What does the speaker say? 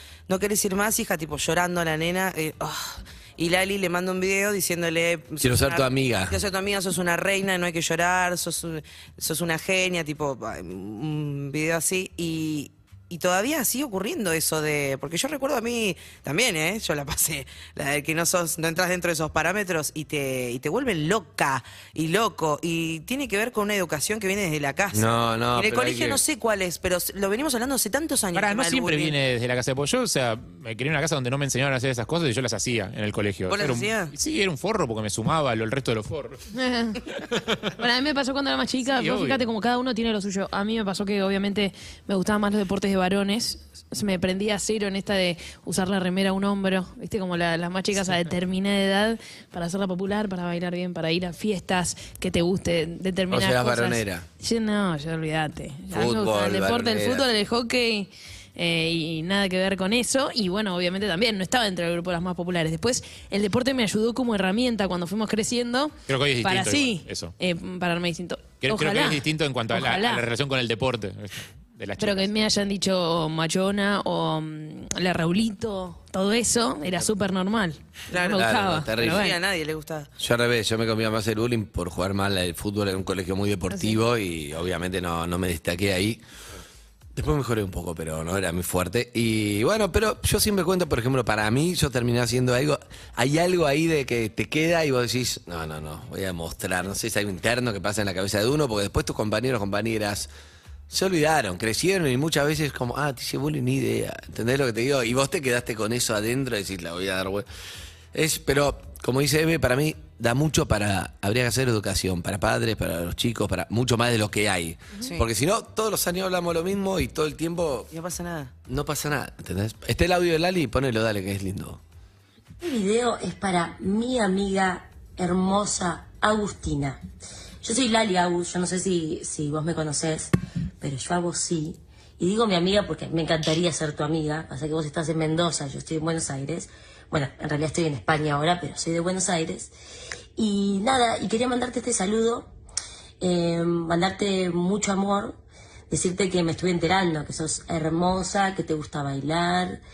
no querés ir más, hija, tipo llorando a la nena. eh, ah. Y Lali le manda un video diciéndole... Quiero "Sos ser una- tu amiga". Quiero ser tu amiga, sos una reina, no hay que llorar, sos, un- sos una genia, tipo ah, un video así. Y, y todavía sigue ocurriendo eso de. Porque yo recuerdo a mí también, ¿eh? Yo la pasé. La de que no sos, no entras dentro de esos parámetros y te, y te vuelven loca y loco. Y tiene que ver con una educación que viene desde la casa. No, no, Y En el pero hay colegio que- no sé cuál es, pero s- lo venimos hablando hace tantos años. Pará, el no tema del siempre bullying. viene desde la casa de pollo. O sea, me crié en una casa donde no me enseñaban a hacer esas cosas y yo las hacía en el colegio. ¿Vos las Era un- hacías? Sí, era un forro porque me sumaba lo- el resto de los forros. Bueno, a mí me pasó cuando era más chica. Sí, Vos obvio. fíjate como cada uno tiene lo suyo. A mí me pasó que obviamente me gustaban más los deportes de varones. Se me prendía a cero en esta de usar la remera a un hombro. Viste, como la- las más chicas a determinada edad para hacerla popular, para bailar bien, para ir a fiestas que te guste determinadas Vos eras cosas. varonera. Yo no, yo olvídate. A mí me Fútbol, gustaba el deporte, el varonera. fútbol, el hockey. eh, y nada que ver con eso. Y bueno, obviamente también no estaba entre el grupo de las más populares. Después, el deporte me ayudó como herramienta cuando fuimos creciendo. Creo que hoy es distinto Para sí, igual, eso. eh, pararme distinto. Creo, creo que Ojalá. es distinto en cuanto a la, Ojalá. a la relación con el deporte. De las Pero chicas. que me hayan dicho machona o mm, la Raulito, todo eso era súper normal. no me Claro, gustaba. no, terrible. pero bueno. Sí, A nadie le gustaba. Yo al revés, yo me comía más el bullying por jugar mal al fútbol en un colegio muy Ah, deportivo y obviamente no, no me destaqué ahí. Después mejoré un poco, pero no era muy fuerte. Y bueno, pero yo siempre cuento, por ejemplo, para mí yo terminé haciendo algo, hay algo ahí de que te queda y vos decís, no, no, no, voy a mostrar, no sé si hay un interno que pasa en la cabeza de uno, porque después tus compañeros, compañeras, se olvidaron, crecieron y muchas veces como, ah, te hice bullying, ni idea, ¿entendés lo que te digo? Y vos te quedaste con eso adentro y decís, la voy a dar, vuelta. Es, pero, como dice Eve, para mí da mucho para. Habría que hacer educación para padres, para los chicos, para mucho más de lo que hay. Sí. Porque si no, todos los años hablamos lo mismo y todo el tiempo Y no pasa nada. no pasa nada. ¿Entendés? Está el audio de Lali y ponelo, dale, que es lindo. Este video es para mi amiga hermosa Agustina. Yo soy Lali Agus, yo no sé si, si vos me conocés, pero yo a vos sí. Y digo mi amiga porque me encantaría ser tu amiga. Pasa que vos estás en Mendoza, yo estoy en Buenos Aires. Bueno, en realidad estoy en España ahora, pero soy de Buenos Aires. Y nada, y quería mandarte este saludo, eh, mandarte mucho amor, decirte que me estuve enterando, que sos hermosa, que te gusta bailar,